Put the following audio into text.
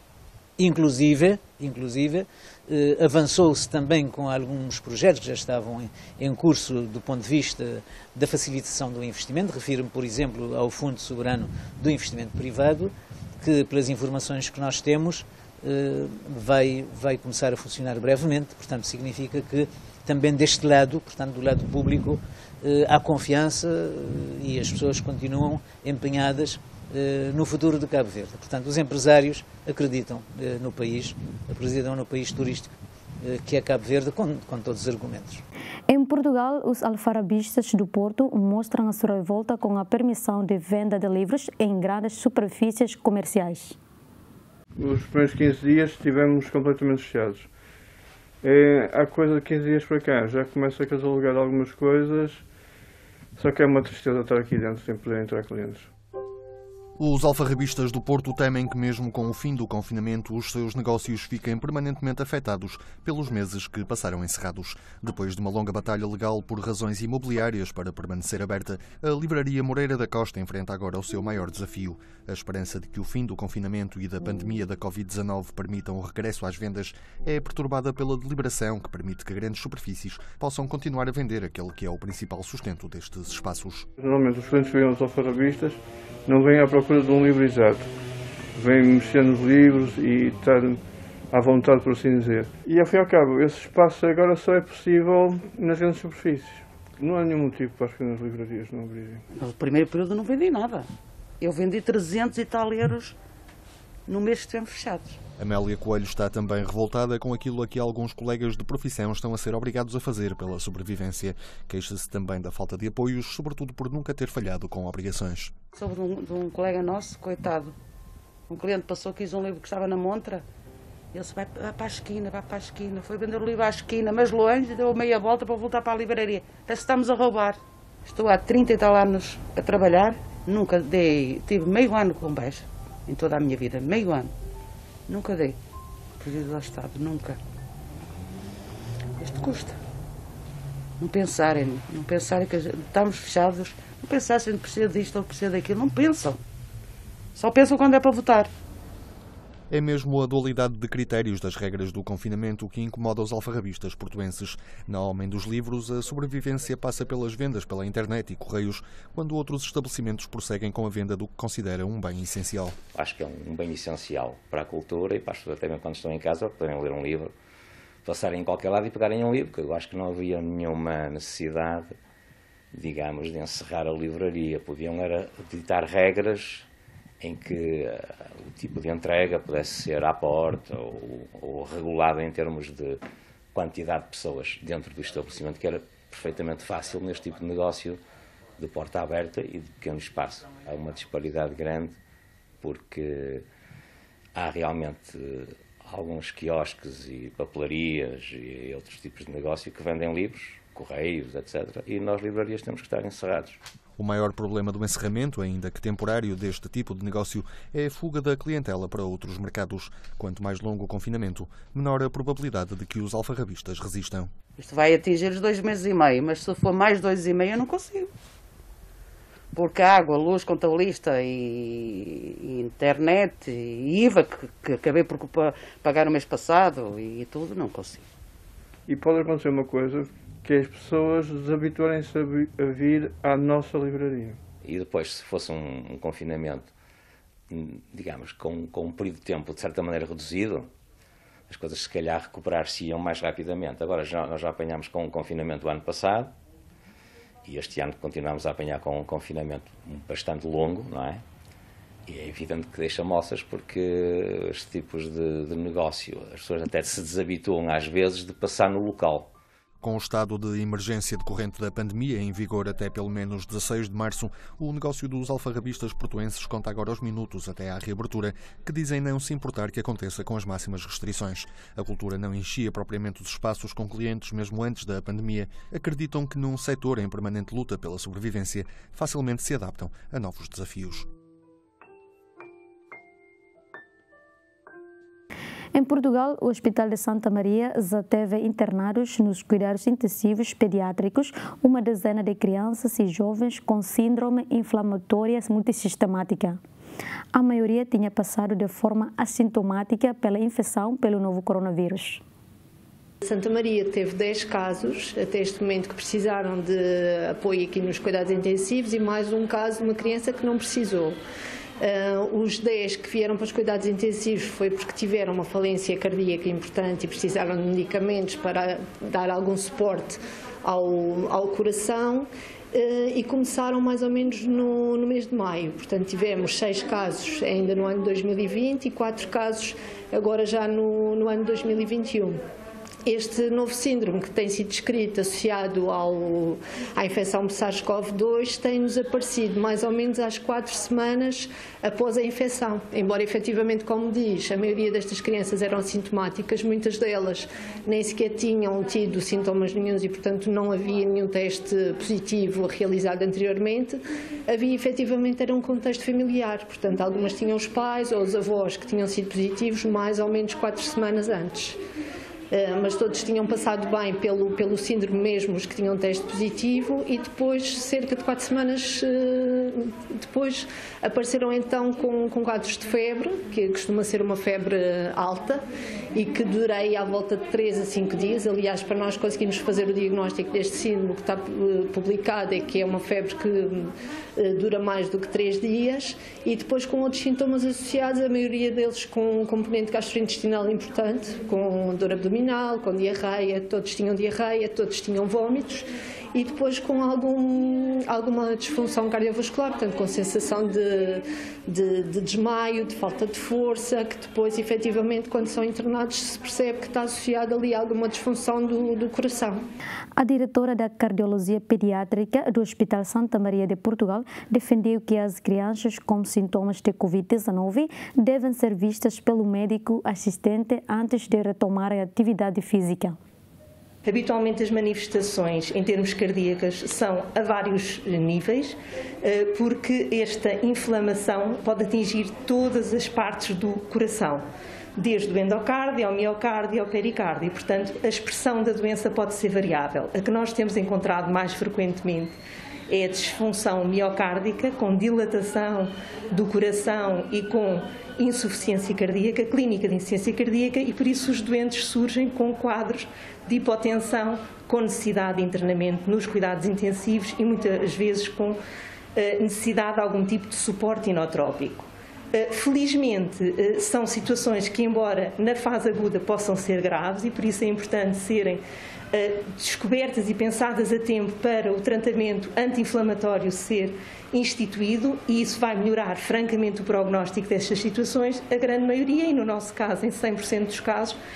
inclusive, inclusive avançou-se também com alguns projetos que já estavam em, curso do ponto de vista da facilitação do investimento. Refiro-me, por exemplo, ao Fundo Soberano do Investimento Privado, que, pelas informações que nós temos, eh, vai, vai começar a funcionar brevemente, portanto significa que também deste lado, portanto do lado público, eh, há confiança eh, e as pessoas continuam empenhadas no futuro de Cabo Verde. Portanto, os empresários acreditam no país, acreditam no país turístico que é Cabo Verde, com, com todos os argumentos. Em Portugal, os alfarabistas do Porto mostram a sua revolta com a permissão de venda de livros em grandes superfícies comerciais. Os primeiros 15 dias estivemos completamente fechados. É, há coisa de 15 dias para cá, já começa a catalogar algumas coisas, só que é uma tristeza estar aqui dentro sem poder entrar clientes. Os alfarrabistas do Porto temem que, mesmo com o fim do confinamento, os seus negócios fiquem permanentemente afetados pelos meses que passaram encerrados. Depois de uma longa batalha legal por razões imobiliárias para permanecer aberta, a livraria Moreira da Costa enfrenta agora o seu maior desafio. A esperança de que o fim do confinamento e da pandemia da Covid-19 permitam o regresso às vendas é perturbada pela deliberação que permite que grandes superfícies possam continuar a vender aquele que é o principal sustento destes espaços. Normalmente os clientes vêm aos alfarrabistas não vem à procura de um livro exato. Vem mexer nos livros e estar à vontade, por assim dizer. E, ao fim e ao cabo, esse espaço agora só é possível nas grandes superfícies. Não há nenhum motivo para as pequenas livrarias não abrirem. No primeiro período não vendi nada. Eu vendi 300 e tal euros no mês que estivemos fechados. Amélia Coelho está também revoltada com aquilo a que alguns colegas de profissão estão a ser obrigados a fazer pela sobrevivência. Queixa-se também da falta de apoios, sobretudo por nunca ter falhado com obrigações. Sobre um, de um colega nosso, coitado. Um cliente passou, quis um livro que estava na montra. Ele disse, vai para a esquina, vai para a esquina. Foi vender o livro à esquina, mas longe, deu meia volta para voltar para a livraria. Até se estamos a roubar. Estou há 30 e tal anos a trabalhar. Nunca dei, tive meio ano com baixa em toda a minha vida. Meio ano Nunca dei pedido ao Estado, nunca. Isto custa. Não pensarem, não pensarem que estamos fechados, não pensassem que precisa disto ou precisa daquilo, não pensam. Só pensam quando é para votar. É mesmo a dualidade de critérios das regras do confinamento que incomoda os alfarrabistas portuenses. Na Homem dos Livros, a sobrevivência passa pelas vendas pela internet e correios, quando outros estabelecimentos prosseguem com a venda do que consideram um bem essencial. Acho que é um bem essencial para a cultura e para as pessoas, mesmo quando estão em casa, poderem ler um livro, passarem em qualquer lado e pegarem um livro, porque eu acho que não havia nenhuma necessidade, digamos, de encerrar a livraria. Podiam era ditar regras em que uh, o tipo de entrega pudesse ser à porta ou, ou regulado em termos de quantidade de pessoas dentro do estabelecimento, que era perfeitamente fácil neste tipo de negócio de porta aberta e de pequeno espaço. Há uma disparidade grande porque há realmente alguns quiosques e papelarias e outros tipos de negócio que vendem livros, correios, etc. E nós, livrarias, temos que estar encerrados. O maior problema do encerramento, ainda que temporário, deste tipo de negócio é a fuga da clientela para outros mercados. Quanto mais longo o confinamento, menor a probabilidade de que os alfarrabistas resistam. Isto vai atingir os dois meses e meio, mas se for mais dois e meio eu não consigo. Porque água, luz, contabilista e, e internet e IVA, que, que acabei por pagar o mês passado e tudo, não consigo. E pode acontecer uma coisa que as pessoas desabituarem-se a vir à nossa livraria. E depois, se fosse um, confinamento, hum, digamos, com, com um período de tempo de certa maneira reduzido, as coisas se calhar recuperar-se-iam mais rapidamente. Agora já, nós já apanhámos com um confinamento o ano passado, e este ano continuamos a apanhar com um confinamento bastante longo, não é? E é evidente que deixa moças porque estes tipos de, de negócio, as pessoas até se desabituam às vezes de passar no local Com o estado de emergência decorrente da pandemia em vigor até pelo menos 16 de março, o negócio dos alfarrabistas portuenses conta agora os minutos até à reabertura, que dizem não se importar que aconteça com as máximas restrições. A cultura não enchia propriamente os espaços com clientes mesmo antes da pandemia. Acreditam que num setor em permanente luta pela sobrevivência, facilmente se adaptam a novos desafios. Em Portugal, o Hospital de Santa Maria já teve internados nos cuidados intensivos pediátricos uma dezena de crianças e jovens com síndrome inflamatória multissistemática. A maioria tinha passado de forma assintomática pela infecção pelo novo coronavírus. Santa Maria teve 10 casos até este momento que precisaram de apoio aqui nos cuidados intensivos e mais um caso de uma criança que não precisou. Uh, os 10 que vieram para os cuidados intensivos foi porque tiveram uma falência cardíaca importante e precisaram de medicamentos para dar algum suporte ao, ao coração. Uh, e começaram mais ou menos no, no, mês de maio. Portanto, tivemos seis casos ainda no ano 2020 e quatro casos agora já no, no ano 2021. Este novo síndrome que tem sido descrito associado ao, à infecção de SARS-CoV-2 tem-nos aparecido mais ou menos às quatro semanas após a infecção. Embora efetivamente, como diz, a maioria destas crianças eram assintomáticas, muitas delas nem sequer tinham tido sintomas nenhums e, portanto, não havia nenhum teste positivo realizado anteriormente. Havia efetivamente era um contexto familiar, portanto, algumas tinham os pais ou os avós que tinham sido positivos mais ou menos quatro semanas antes. Eh, mas todos tinham passado bem pelo, pelo síndrome mesmo, os que tinham teste positivo, e depois, cerca de quatro semanas eh, depois, apareceram então com, com quadros de febre, que costuma ser uma febre alta, e que durei à volta de 3 a 5 dias. Aliás, para nós conseguirmos fazer o diagnóstico deste síndrome que está eh, publicado, é que é uma febre que dura mais do que 3 dias, e depois com outros sintomas associados, a maioria deles com um componente gastrointestinal importante, com dor abdominal abdominal, com diarreia, todos tinham diarreia, todos tinham vômitos e depois com algum, alguma disfunção cardiovascular, portanto com sensação de, de, de, desmaio, de falta de força, que depois efetivamente quando são internados se percebe que está associada ali a alguma disfunção do, do coração. A diretora da Cardiologia Pediátrica do Hospital Santa Maria de Portugal defendeu que as crianças com sintomas de Covid-19 devem ser vistas pelo médico assistente antes de retomar a atividade física. Habitualmente as manifestações em termos cardíacas são a vários níveis, eh, porque esta inflamação pode atingir todas as partes do coração, desde o endocárdio ao miocárdio ao pericárdio. Portanto, a expressão da doença pode ser variável. A que nós temos encontrado mais frequentemente é a disfunção miocárdica, com dilatação do coração e com insuficiência cardíaca, clínica de insuficiência cardíaca, e por isso os doentes surgem com quadros de hipotensão com necessidade de internamento nos cuidados intensivos e muitas vezes com eh, necessidade de algum tipo de suporte inotrópico. Eh, felizmente, eh, são situações que, embora na fase aguda possam ser graves, e por isso é importante serem descobertas e pensadas a tempo para o tratamento anti-inflamatório ser instituído, e isso vai melhorar francamente o prognóstico destas situações, a grande maioria, e no nosso caso, em 100% dos casos,